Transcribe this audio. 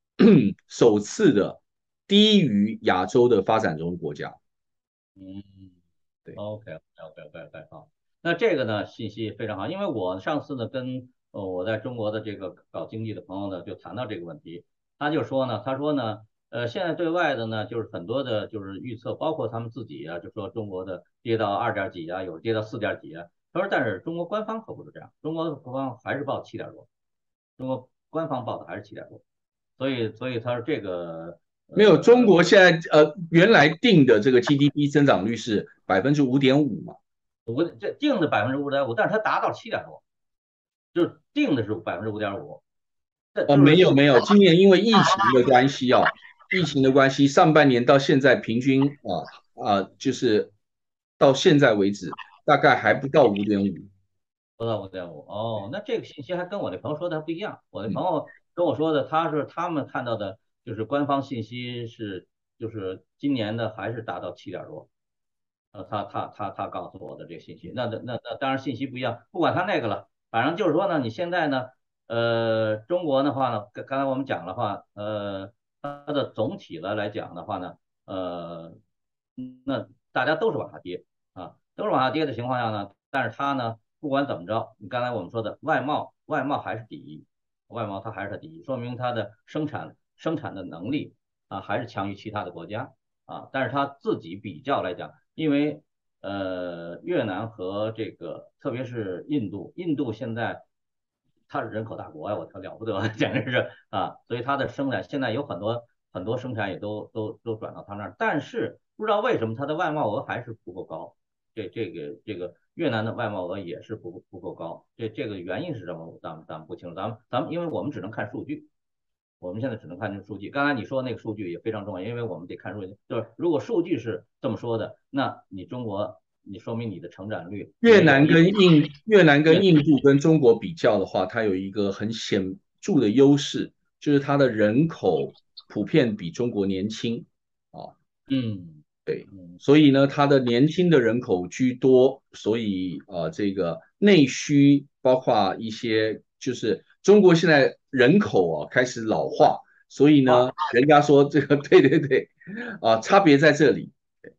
首次的低于亚洲的发展中国家。嗯，对，OK OK OK OK 好。那这个呢，信息非常好，因为我上次呢跟呃我在中国的这个搞经济的朋友呢就谈到这个问题，他就说呢，他说呢，呃现在对外的呢就是很多的就是预测，包括他们自己啊，就说中国的跌到二点几啊，有跌到四点几啊，他说但是中国官方可不是这样，中国官方还是报七点多，中国官方报的还是七点多，所以所以他说这个没有中国现在呃原来定的这个 GDP 增长率是百分之五点五嘛。五这定的百分之五点五，但是它达到七点多，就是定的是百分之五点五。呃，没有没有，今年因为疫情的关系啊，疫情的关系，上半年到现在平均啊啊，就是到现在为止，大概还不到五点五，不到五点五。哦，那这个信息还跟我那朋友说的还不一样。我那朋友跟我说的，他是他们看到的，就是官方信息是，就是今年的还是达到七点多。呃，他他他他告诉我的这个信息，那那那那当然信息不一样，不管他那个了，反正就是说呢，你现在呢，呃，中国的话呢，刚刚才我们讲的话，呃，它的总体的来讲的话呢，呃，那大家都是往下跌啊，都是往下跌的情况下呢，但是它呢，不管怎么着，你刚才我们说的外贸，外贸还是第一，外贸它还是它第一，说明它的生产生产的能力啊还是强于其他的国家啊。但是它自己比较来讲，因为呃越南和这个特别是印度，印度现在它是人口大国呀，我操了不得，简直是啊，所以它的生产现在有很多很多生产也都都都转到它那儿，但是不知道为什么它的外贸额还是不够高。这这个这个越南的外贸额也是不不够高，这这个原因是什么？咱们咱们不清楚，咱们咱们因为我们只能看数据，我们现在只能看这个数据。刚才你说那个数据也非常重要，因为我们得看数据，就是如果数据是这么说的，那你中国你说明你的成长率，越南跟印越南跟印度跟中国比较的话，它有一个很显著的优势，就是它的人口普遍比中国年轻啊，嗯。对，所以呢，它的年轻的人口居多，所以呃，这个内需包括一些，就是中国现在人口啊开始老化，所以呢，人家说这个对对对，啊，差别在这里。